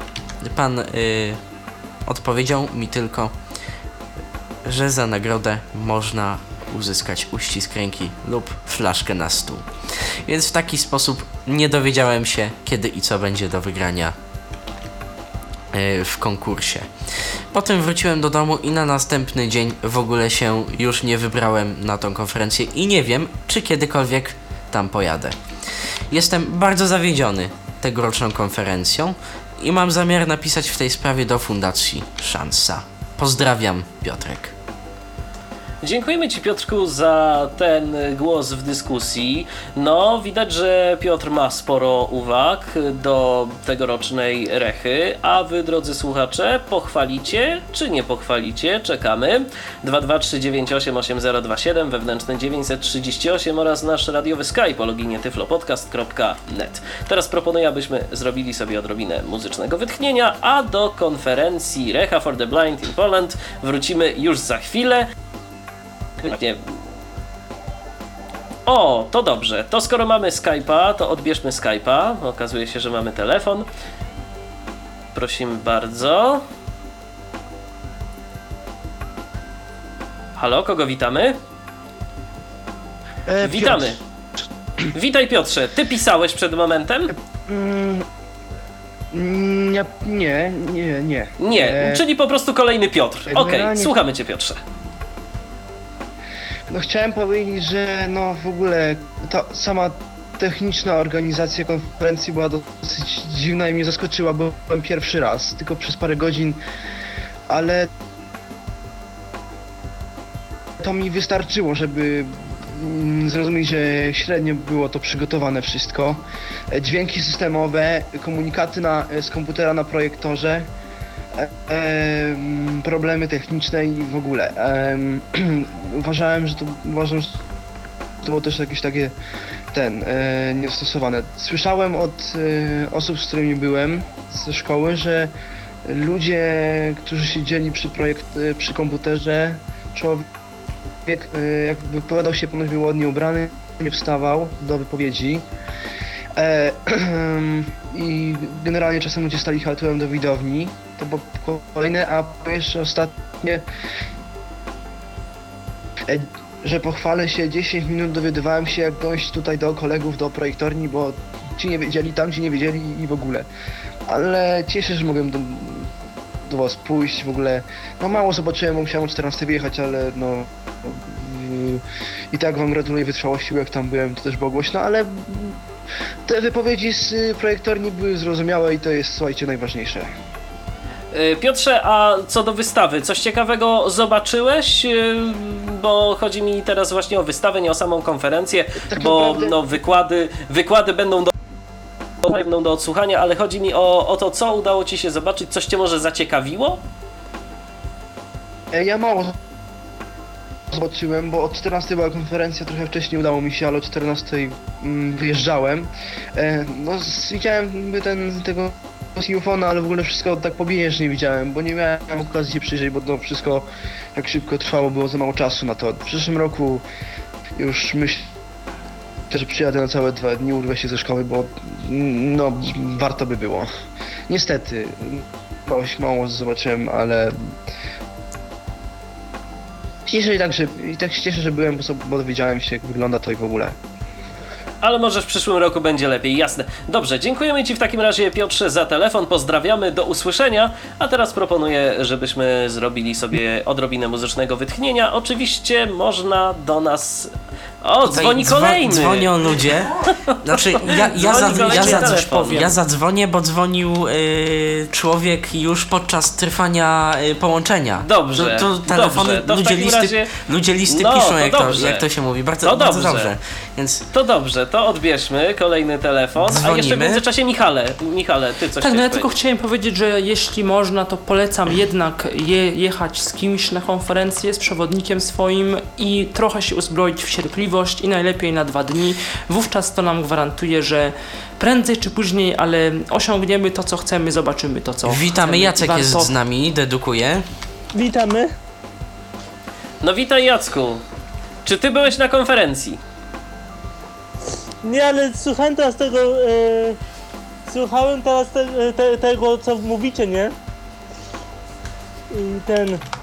pan yy, odpowiedział mi tylko, że za nagrodę można uzyskać uścisk ręki lub flaszkę na stół. Więc w taki sposób nie dowiedziałem się, kiedy i co będzie do wygrania w konkursie. Potem wróciłem do domu i na następny dzień w ogóle się już nie wybrałem na tą konferencję i nie wiem, czy kiedykolwiek tam pojadę. Jestem bardzo zawiedziony tegoroczną konferencją i mam zamiar napisać w tej sprawie do Fundacji Szansa. Pozdrawiam, Piotrek. Dziękujemy Ci Piotrku za ten głos w dyskusji. No, widać, że Piotr ma sporo uwag do tegorocznej rechy, a Wy drodzy słuchacze, pochwalicie czy nie pochwalicie? Czekamy. 223988027 wewnętrzny 938 oraz nasz radiowy Skype o loginie tyflopodcast.net. Teraz proponuję, abyśmy zrobili sobie odrobinę muzycznego wytchnienia, a do konferencji Recha for the Blind in Poland wrócimy już za chwilę. Nie. O, to dobrze. To skoro mamy Skype'a, to odbierzmy Skype'a. Okazuje się, że mamy telefon. Prosimy bardzo. Halo, kogo witamy? E, Witamy. Witaj Piotrze. Ty pisałeś przed momentem? Mm, nie, nie, nie, nie. Nie, E, czyli po prostu kolejny Piotr. Okej, generalnie- słuchamy cię Piotrze. No chciałem powiedzieć, że no w ogóle ta sama techniczna organizacja konferencji była dosyć dziwna i mnie zaskoczyła, bo byłem pierwszy raz, tylko przez parę godzin, ale to mi wystarczyło, żeby mm, zrozumieć, że średnio było to przygotowane wszystko. E, Dźwięki systemowe, komunikaty na, e, z komputera na projektorze, problemy techniczne i w ogóle. Em, uważałem, że to uważam, że to było też jakieś takie ten e, niestosowane. Słyszałem od e, osób, z którymi byłem ze szkoły, że ludzie, którzy siedzieli przy projekt, e, przy komputerze, człowiek e, jak wypowiadał się ponoć był ładnie ubrany, nie wstawał do wypowiedzi. E, I generalnie czasem ludzie stali tyłem do widowni. To było kolejne, a jeszcze ostatnie e, że pochwalę się 10 minut dowiadywałem się jak dojść tutaj do kolegów do projektorni, bo ci nie wiedzieli, tam ci nie wiedzieli i w ogóle. Ale cieszę się, że mogłem do, do was pójść w ogóle. No mało zobaczyłem, bo musiałem o 14 wyjechać, ale no i tak wam gratuluję wytrwałości, bo jak tam byłem to też było głośno, ale te wypowiedzi z y, projektorni były zrozumiałe i to jest słuchajcie najważniejsze. Y, Piotrze, a co do wystawy, coś ciekawego zobaczyłeś? Y, Bo chodzi mi teraz właśnie o wystawę, nie o samą konferencję, Tak bo naprawdę- no, wykłady, wykłady będą do, będą do odsłuchania, ale chodzi mi o, o to, co udało Ci się zobaczyć, coś Cię może zaciekawiło? E, Ja mało zobaczyłem, bo od 14 była konferencja, trochę wcześniej udało mi się, ale o 14 mm, wyjeżdżałem. E, No, z- widziałem ten, tego Sinfona, ale w ogóle wszystko tak pobieżnie widziałem, bo nie miałem okazji się przyjrzeć, bo to wszystko jak szybko trwało, było za mało czasu na to. W przyszłym roku już myślę, że przyjadę na całe dwa dni, urwę się ze szkoły, bo mm, no, warto by było. Niestety, mało, mało zobaczyłem, ale Cieszę się tak, że, i tak się cieszę, że byłem, bo, dowiedziałem się, jak wygląda to i w ogóle. Ale może w przyszłym roku będzie lepiej, jasne. Dobrze, dziękujemy Ci w takim razie Piotrze za telefon, pozdrawiamy, do usłyszenia, a teraz proponuję, żebyśmy zrobili sobie odrobinę muzycznego wytchnienia. Oczywiście można do nas... O, Tutaj dzwoni dzwo- kolejny! Dzwonią ludzie. Znaczy, ja, ja, za, ja, kolejny za, telefon. ja zadzwonię, bo dzwonił y, człowiek już podczas trwania y, połączenia. Dobrze, To, to telefony, dobrze. To ludzie, listy, razie- ludzie listy No, piszą, jak to, jak to się mówi. Bardzo, To bardzo dobrze. dobrze. Więc To dobrze, to odbierzmy kolejny telefon. A jeszcze w Dzwonimy. międzyczasie Michale, Michale, ty coś Tak, no chciałeś ja tylko powiedzieć. chciałem powiedzieć, że jeśli można, to polecam jednak je, jechać z kimś na konferencję, z przewodnikiem swoim i trochę się uzbroić w cierpliwość i najlepiej na dwa dni. Wówczas to nam gwarantuje, że prędzej czy później, ale osiągniemy to, co chcemy, zobaczymy to, co witamy, chcemy. Jacek Warto- jest z nami, dedukuje. Witamy. No witaj Jacku. Czy ty byłeś na konferencji? Nie, ale słuchałem teraz tego. E, słuchałem teraz te, e, te, tego, co mówicie, nie? I ten.